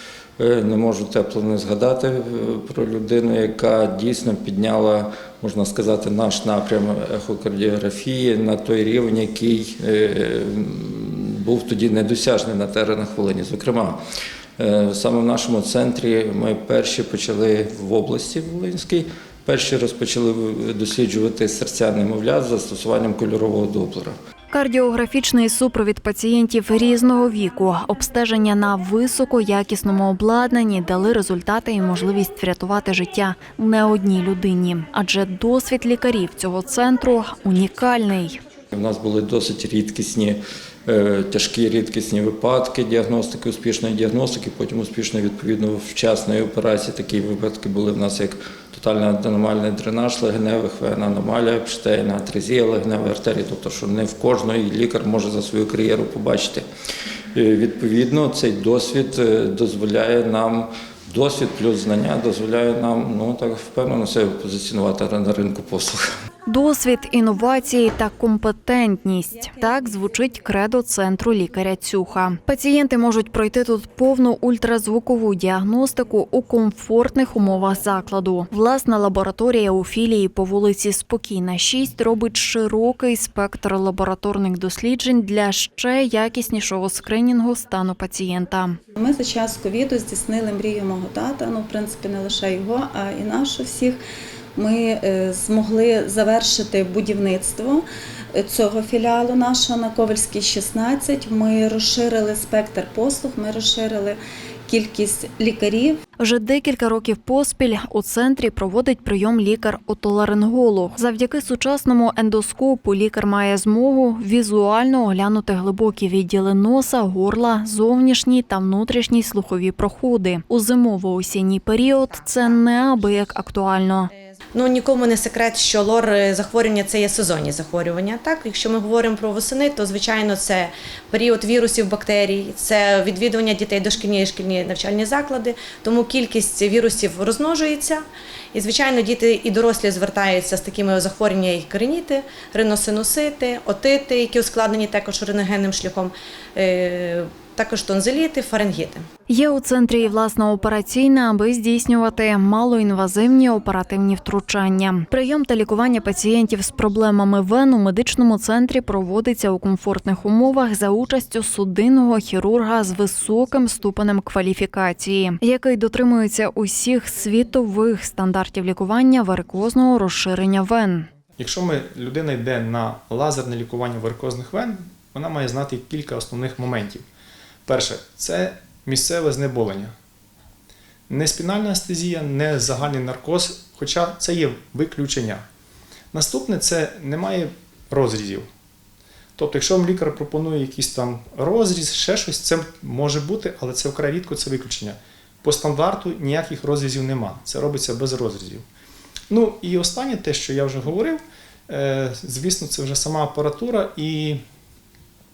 Е, Не можу тепло не згадати е, про людину, яка дійсно підняла, можна сказати, наш напрям ехокардіографії на той рівень, який е, був тоді недосяжний на теренах Волині. Зокрема, саме в нашому центрі ми перші почали в області Волинській, перші розпочали досліджувати серця немовлят з застосуванням кольорового доплера. Кардіографічний супровід пацієнтів різного віку, обстеження на високоякісному обладнанні дали результати і можливість врятувати життя не одній людині, адже досвід лікарів цього центру унікальний. У нас були досить рідкісні, тяжкі рідкісні випадки діагностики, успішної діагностики, потім успішної відповідно вчасної операції. Такі випадки були в нас як тотальний аномальний дренаж легеневих вен, аномалія Епштейна, атрезія легеневої артерії, тобто що не в кожної лікар може за свою кар'єру побачити. Е, Відповідно, цей досвід е, дозволяє нам. Досвід плюс знання дозволяє нам ну так впевнено себе позиціонувати на ринку послуг. Досвід, інновації та компетентність так звучить кредо центру лікаря Цюха. Пацієнти можуть пройти тут повну ультразвукову діагностику у комфортних умовах закладу. Власна лабораторія у філії по вулиці Спокійна 6 робить широкий спектр лабораторних досліджень для ще якіснішого скринінгу стану пацієнта. Ми за час ковіду здійснили мрію мого тата. Ну, в принципі, не лише його, а і нашу всіх. Ми е, змогли завершити будівництво е, цього філіалу нашого на Ковальській 16. Ми розширили спектр послуг, ми розширили кількість лікарів. Вже декілька років поспіль у центрі проводить прийом лікар-отоларинголог. Завдяки сучасному ендоскопу лікар має змогу візуально оглянути глибокі відділи носа, горла, зовнішні та внутрішні слухові проходи. У зимово-осінній період це неабияк актуально. Ну нікому не секрет, що лор е, захворювання це є сезонні захворювання. Так, якщо ми говоримо про восени, то звичайно це період вірусів, бактерій, це відвідування дітей дошкільні і шкільні навчальні заклади. Тому кількість вірусів розмножується. І, звичайно, діти і дорослі звертаються з такими захворюваннями, як реніти, риносинусити, отити, які ускладнені також реногенним шляхом, е, також тонзиліти, фарингіти. Є у центрі і власна операційна, аби здійснювати малоінвазивні оперативні втручання. Прийом та лікування пацієнтів з проблемами вен у медичному центрі проводиться у комфортних умовах за участю судинного хірурга з високим ступенем кваліфікації, який дотримується усіх світових стандартів лікування варикозного розширення вен. Якщо ми, людина йде на лазерне лікування варикозних вен, вона має знати кілька основних моментів. Перше, це місцеве знеболення. Не спінальна анестезія, не загальний наркоз, хоча це є виключення. Наступне це немає розрізів. Тобто, якщо вам лікар пропонує якийсь там розріз, ще щось, це може бути, але це вкрай рідко це виключення. По стандарту ніяких розрізів нема. Це робиться без розрізів. Ну і останнє, те, що я вже говорив, е, звісно, це вже сама апаратура і